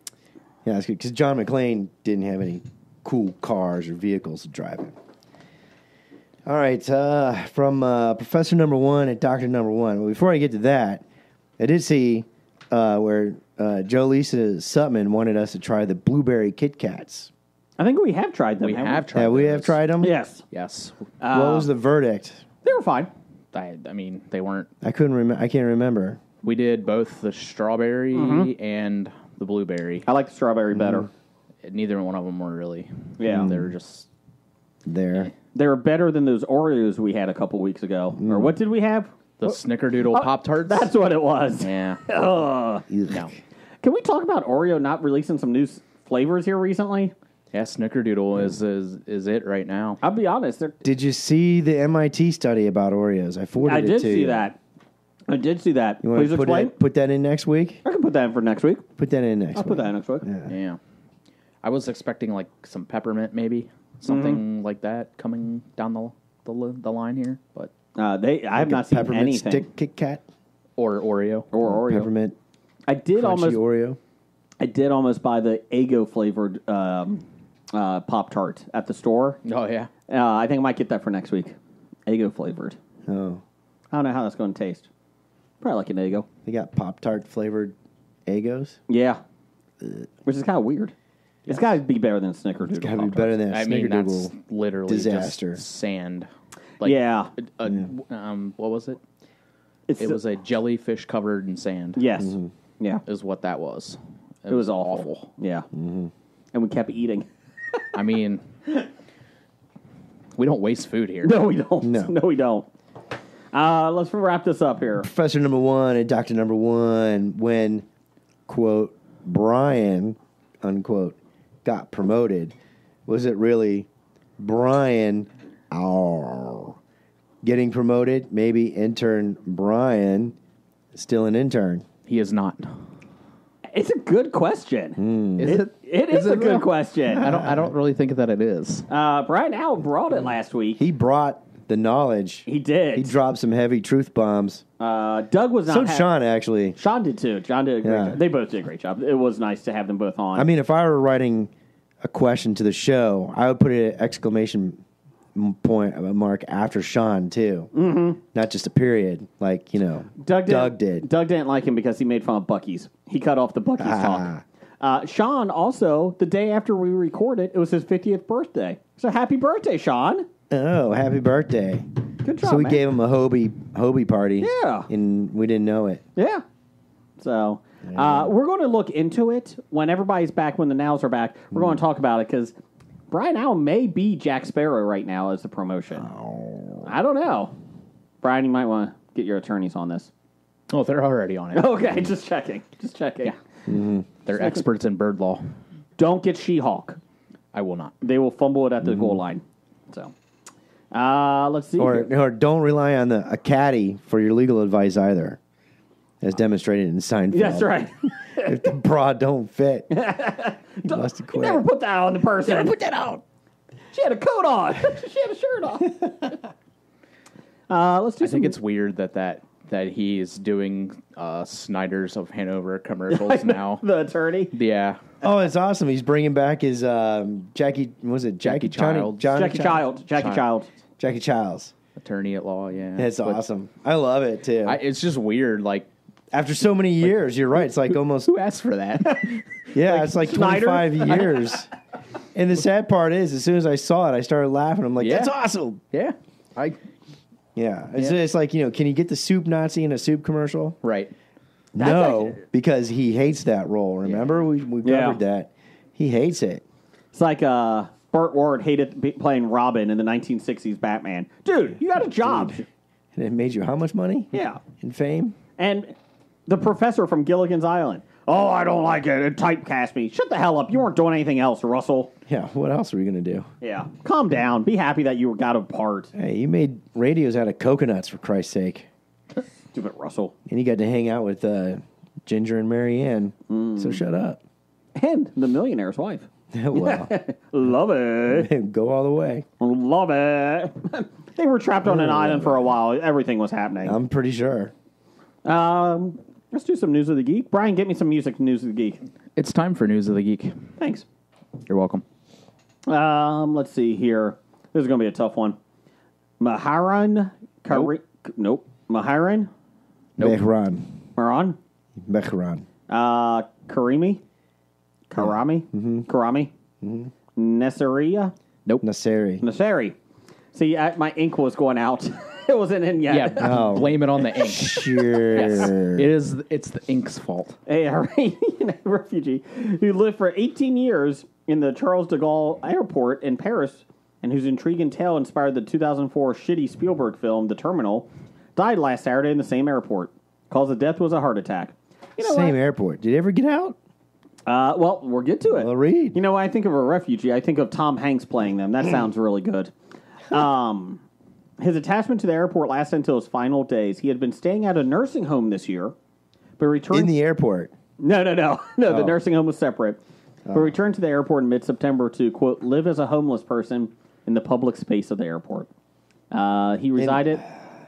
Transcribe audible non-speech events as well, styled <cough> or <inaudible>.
Yeah, it's good because John McClane didn't have any cool cars or vehicles to drive in. All right, uh, from uh, Professor Number One and Doctor Number One. Well, before I get to that, I did see uh, where uh, Joe Lisa Sutman wanted us to try the blueberry Kit Kats. I think we have tried them. We haven't have tried. Yeah, we have tried them. Yes, Yes, Uh, what was the verdict? they were fine. I, I mean they weren't. I couldn't remember. I can't remember. We did both the strawberry Mm-hmm. and the blueberry. I like the strawberry better. Neither one of them were really. Yeah. they were just. There. They were better than those Oreos we had a couple weeks ago. Or what did we have? The Snickerdoodle oh, Pop Tarts. That's what it was. yeah. <laughs> Ugh. No. Can we talk about Oreo not releasing some new s- flavors here recently? Yeah, Snickerdoodle is is is it right now. I'll be honest. they're- Did you see the MIT study about Oreos? I forwarded I it did see you. that. I did see that. You want Please to put explain. it, put that in next week? I can put that in for next week. Put that in next I'll week. put that in next week. Yeah. I was expecting like some peppermint, maybe something Mm-hmm. like that coming down the the, the line here, but Uh, they, I have not seen peppermint anything. stick Kit Kat or Oreo. or Oreo. peppermint I did almost. Oreo. I did almost buy the Eggo flavored um, uh, Pop Tart at the store. Oh yeah. Uh, I think I might get that for next week. Eggo flavored. Oh, I don't know how that's going to taste. Probably like an Eggo. they got Pop Tart flavored Eggos. Yeah. Which is kind of weird. It's got to be better than Snickerdoodle. It's got to be Pop-Tarts. better than a I mean that's Snickerdoodle. literally disaster. just sand. Like, Yeah. a- um, what was it? It's It was a jellyfish covered in sand. Yes. Mm-hmm. Yeah. is what that was. It was awful. Yeah. Mm-hmm. And we kept eating. I mean, we don't waste food here. No, we don't. No. No, we don't. Uh, let's wrap this up here. Professor number one and Doctor number one, when quote Brian unquote got promoted, was it really Brian oh, getting promoted? Maybe intern Brian still an intern. He is not. It's a good question. Is it? It is, a it good though? question. <laughs> I don't. I don't really think that it is. Uh, Brian Al brought it last week. He brought the knowledge. He did. He dropped some heavy truth bombs. Uh, Doug was not. So did ha- Sean actually. Sean did too. John did a great Yeah. job. They both did a great job. It was nice to have them both on. I mean, if I were writing a question to the show, I would put an exclamation point a mark after Sean too, mm-hmm. not just a period, like you know Doug, Doug did. Doug didn't like him because he made fun of Bucky's. He cut off the Bucky's Ah. talk. Uh, Sean also, the day after we recorded, it was his 50th birthday. So happy birthday, Sean. Oh, happy birthday! Good job. so we man. gave him a HOBI HOBI party. Yeah. and we didn't know it. Yeah. So uh, we're going to look into it when everybody's back, when the nows are back. We're going to mm. talk about it because Brian Owl may be Jack Sparrow right now as the promotion. Oh. I don't know. Brian, you might want to get your attorneys on this. Oh, they're already on it. <laughs> Okay, just checking. Just checking. Mm-hmm. They're experts in bird law. Don't get She Hulk. I will not. They will fumble it at the mm-hmm. goal line. So, uh, let's see. Or, here. or don't rely on the a caddy for your legal advice either, as demonstrated in Seinfeld. That's right. <laughs> if the bra don't fit, <laughs> you must have quit. Never put that on the person. Never put that on. She had a coat on. <laughs> she had a shirt on. uh, let's do I some. think it's weird that that that he's doing uh, Snyder's of Hanover commercials now. the attorney. Yeah, Oh, it's awesome! He's bringing back his um, Jackie. Was it Jackie, Jackie Johnny- Johnny Jackie Chiles. Jackie Chiles. Jackie Chiles. attorney at law. Yeah, It's But awesome. I love it too. I, it's just weird. Like, After so many years, you're right. It's like almost who asked for that? <laughs> yeah. it's like Snyder? 25 <laughs> years. And the sad part is, as soon as I saw it, I started laughing. I'm like, Yeah. "That's awesome!" yeah, I Yeah, it's, Yeah. it's like you know, can you get the soup Nazi in a soup commercial? right. no, actually- because he hates that role. Remember, we we Yeah. covered that. He hates it. It's like uh, Burt Ward hated playing Robin in the 1960s Batman. Dude, you got a job. And it made you how much money? Yeah. And fame? And the professor from Gilligan's Island. Oh, I don't like it. It typecast me. Shut the hell up. You weren't doing anything else, Russell. Yeah. What else are we gonna do? Yeah. Calm down. Be happy that you got a part. Hey, you made radios out of coconuts for Christ's sake, Stupid Russell. and you got to hang out with uh, Ginger and Mary Ann. Mm. So shut up. And the millionaire's wife. <laughs> well, <laughs> Love it. <laughs> go all the way. Love it. they were trapped on an island for a while. Everything was happening. I'm pretty sure. Um, let's do some news of the geek. Brian, get me some music. News of the geek. It's time for news of the geek. Thanks. You're welcome. Um, let's see here. This is going to be a tough one. Maharan Kari- Nope. Maharan Nope. Behran. Maran Behran. uh, Karimi Karami mm-hmm. Mm-hmm. Karami mm-hmm. Nasseria? Naseri. Nasseri. See, I, my ink was going out. <laughs> it wasn't in yet. Yeah, Oh. blame it on the ink. Sure. Yes, it is. It's the ink's fault. a Iranian <laughs> refugee who lived for 18 years in the Charles de Gaulle airport in Paris and whose intriguing tale inspired the 2004 shitty Spielberg film, The Terminal, died last Saturday in the same airport. Cause of death was a heart attack. You know Same what? airport. Did he ever get out? Uh, well, we'll get to it. Well, read. You know, when I think of a refugee, I think of Tom Hanks playing them. That <clears throat> sounds really good. Um, his attachment to the airport lasted until his final days. He had been staying at a nursing home this year, but returned In the airport. No, no, no, <laughs> no. The Oh. nursing home was separate. But returned to the airport in mid-September to quote live as a homeless person in the public space of the airport. Uh, he resided.